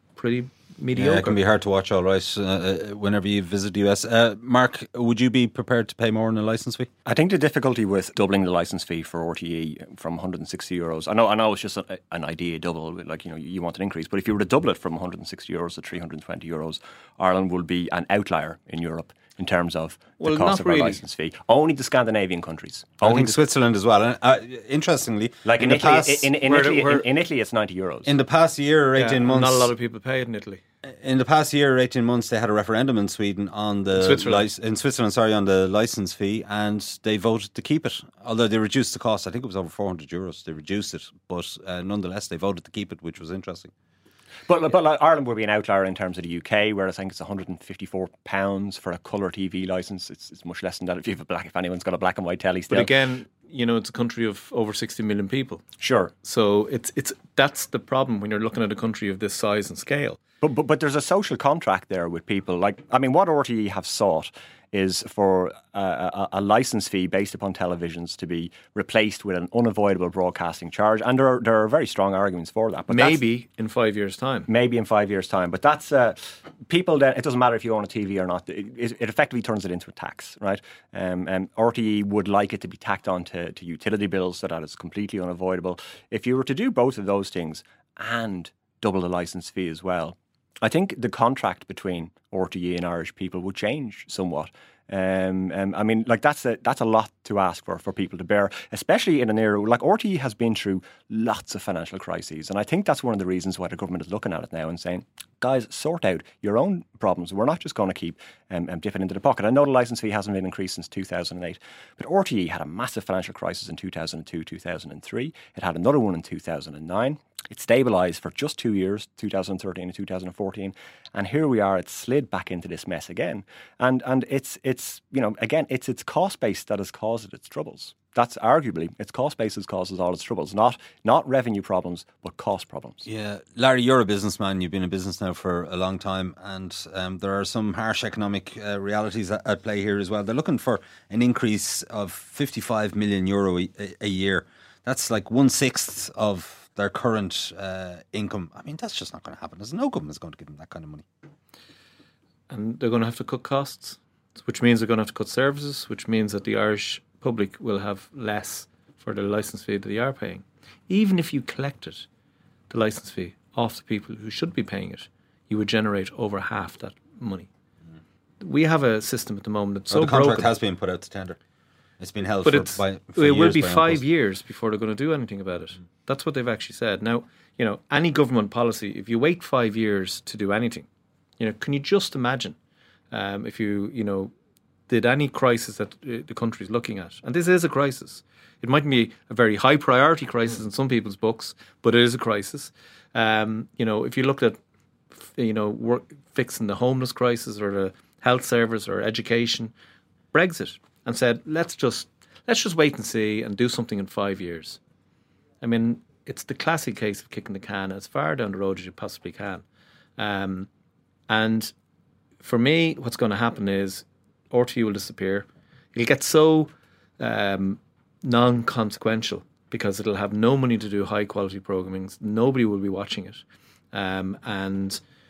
pretty mediocre. Yeah, it can be hard to watch, all right, uh, uh, whenever you visit the US. Uh, Mark, would you be prepared to pay more in a license fee? I think the difficulty with doubling the license fee for RTE from 160 euros, I know, I know it's just a, an idea double, like you know, you want an increase, but if you were to double it from 160 euros to 320 euros, Ireland will be an outlier in Europe in terms of the Well, cost not of our really. license fee. Only the Scandinavian countries. I Only think the- Switzerland as well. And, uh, interestingly, like in, the Italy, past, in, in, where- Italy, where- in, in Italy, it's 90 euros. in the past year or Yeah, eighteen months, Not a lot of people pay it in Italy. in the past year or eighteen months, they had a referendum in Sweden on the Switzerland. lic- in Switzerland, sorry, on the license fee, and they voted to keep it. Although they reduced the cost, I think it was over four hundred euros. They reduced it, but uh, nonetheless, they voted to keep it, which was interesting. But, but like, Ireland would be an outlier in terms of the UK, where I think it's 154 pounds for a colour TV license. It's, it's much less than that if you have a black. If anyone's got a black and white telly, still. But again, you know, it's a country of over 60 million people. sure. So it's it's that's the problem when you're looking at a country of this size and scale. But, but but there's a social contract there with people. Like I mean, what RTE have sought is for a, a, a license fee based upon televisions to be replaced with an unavoidable broadcasting charge, and there are, there are very strong arguments for that. But Maybe in five years' time. maybe in five years' time. But that's uh, people. Then it doesn't matter if you own a TV or not. It, it, it effectively turns it into a tax, right? Um, and RTE would like it to be tacked on to, to utility bills so that it's completely unavoidable. If you were to do both of those things and double the license fee as well, I think the contract between RTE and Irish people would change somewhat. Um, um, I mean, like that's a that's a lot to ask for for people to bear, especially in an era like RTE has been through lots of financial crises, and I think that's one of the reasons why the government is looking at it now and saying, guys, sort out your own problems. We're not just going to keep um, um, dipping into the pocket. I know the license fee hasn't been increased since 2008, but RTE had a massive financial crisis in 2002, 2003. It had another one in 2009. It stabilised for just two years, 2013 and 2014, and here we are. It slid back into this mess again, and and it's it's you know again it's its cost base that has caused its troubles. That's arguably its cost base has caused all its troubles, not not revenue problems, but cost problems. Yeah, Larry, you're a businessman. You've been in business now for a long time, and um, there are some harsh economic uh, realities at, at play here as well. They're looking for an increase of 55 million euro a, a year. That's like one sixth of their current uh, income. I mean, that's just not going to happen. There's no government's going to give them that kind of money. and they're going to have to cut costs, which means they're going to have to cut services, which means that the Irish public will have less for the license fee that they are paying. Even if you collected the license fee off the people who should be paying it, you would generate over half that money. We have a system at the moment that's So so the contract broken, has been put out to tender. It's been held but for, it's by, for it will be five years before they're going to do anything about it. That's what they've actually said. Now, you know, any government policy, if you wait five years to do anything, you know, can you just imagine um, if you, you know, did any crisis that uh, the country is looking at, and this is a crisis. It might be a very high priority crisis in some people's books, but it is a crisis. Um, you know, if you looked at, you know, work, fixing the homeless crisis or the health service or education, Brexit, and said let's just let's just wait and see and do something in five years. I mean, it's the classic case of kicking the can as far down the road as you possibly can. Um, and for me, what's going to happen is RTE will disappear. It'll get so um, non consequential because it'll have no money to do high quality programming. Nobody will be watching it. Um, and